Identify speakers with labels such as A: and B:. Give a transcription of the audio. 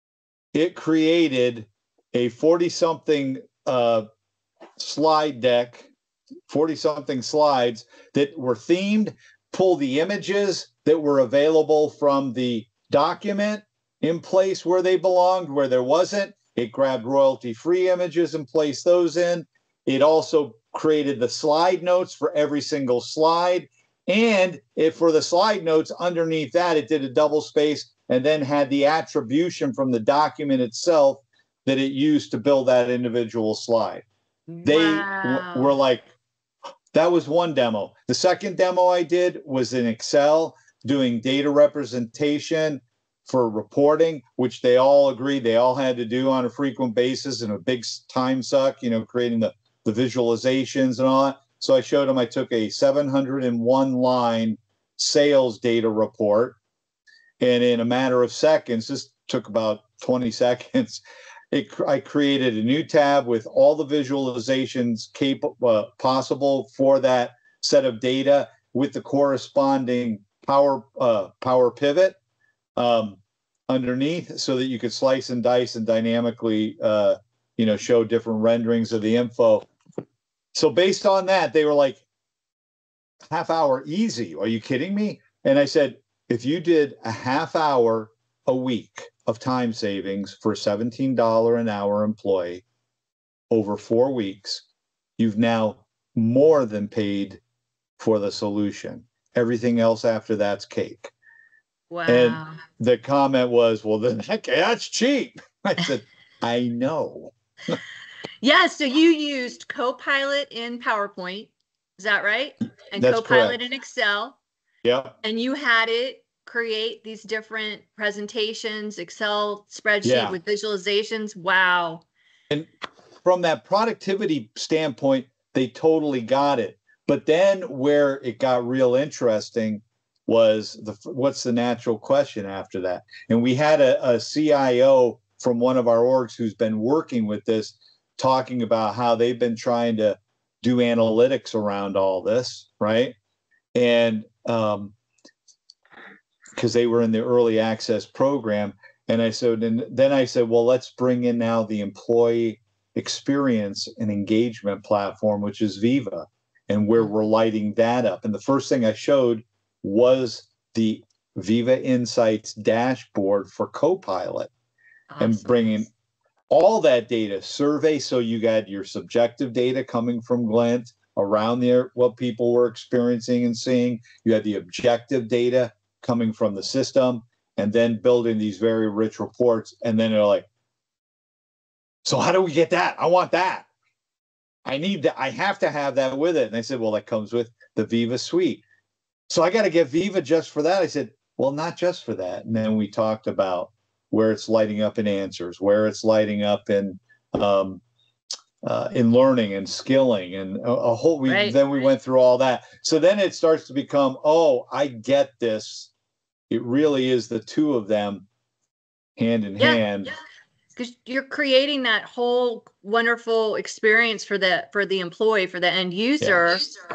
A: it created a 40 something uh, slide deck, 40 something slides that were themed, pull the images that were available from the document in place where they belonged, where there wasn't. It grabbed royalty free images and placed those in. It also created the slide notes for every single slide. And if for the slide notes underneath that, it did a double space and then had the attribution from the document itself that it used to build that individual slide. They w- were like, that was one demo. The second demo I did was in Excel doing data representation for reporting, which they all agreed they all had to do on a frequent basis and a big time suck, you know, creating the, the visualizations and all that. So I showed them I took a 701 line sales data report. And in a matter of seconds, this took about 20 seconds. It, I created a new tab with all the visualizations capable uh, possible for that set of data with the corresponding power uh, power pivot um, underneath, so that you could slice and dice and dynamically, uh, you know, show different renderings of the info. So based on that, they were like, half hour easy. Are you kidding me? And I said, if you did a half hour a week of time savings for $17 an hour employee over four weeks, you've now more than paid for the solution. Everything else after that's cake.
B: Wow.
A: And the comment was, well, then that's cheap. I said, I know.
B: yeah. So you used Copilot in PowerPoint. Is that right? And
A: That's
B: Copilot
A: correct.
B: in Excel.
A: Yeah.
B: And you had it create these different presentations, Excel spreadsheet
A: Yeah.
B: with visualizations. Wow.
A: And from that productivity standpoint, they totally got it. But then where it got real interesting was the what's the natural question after that? And we had a, a CIO from one of our orgs who's been working with this, talking about how they've been trying to do analytics around all this, right? And um, because they were in the early access program, and I said, and then I said, well, let's bring in now the employee experience and engagement platform, which is Viva, and where we're mm-hmm. lighting that up. And the first thing I showed was the Viva Insights dashboard for Copilot and bringing all that data survey. So you got your subjective data coming from Glint around there, what people were experiencing and seeing. You had the objective data coming from the system, and then building these very rich reports. And then they're like, so how do we get that? I want that. I need that. I have to have that with it. And I said, well, that comes with the Viva suite. So I got to get Viva just for that. I said, well, not just for that. And then we talked about where it's lighting up in answers, where it's lighting up in um, uh, in learning and skilling, and a, a whole. We
B: Right,
A: then we went through all that. So then it starts to become, oh, I get this. It really is the two of them, hand in
B: Yeah,
A: hand.
B: because you're creating that whole wonderful experience for the for the employee for the end user.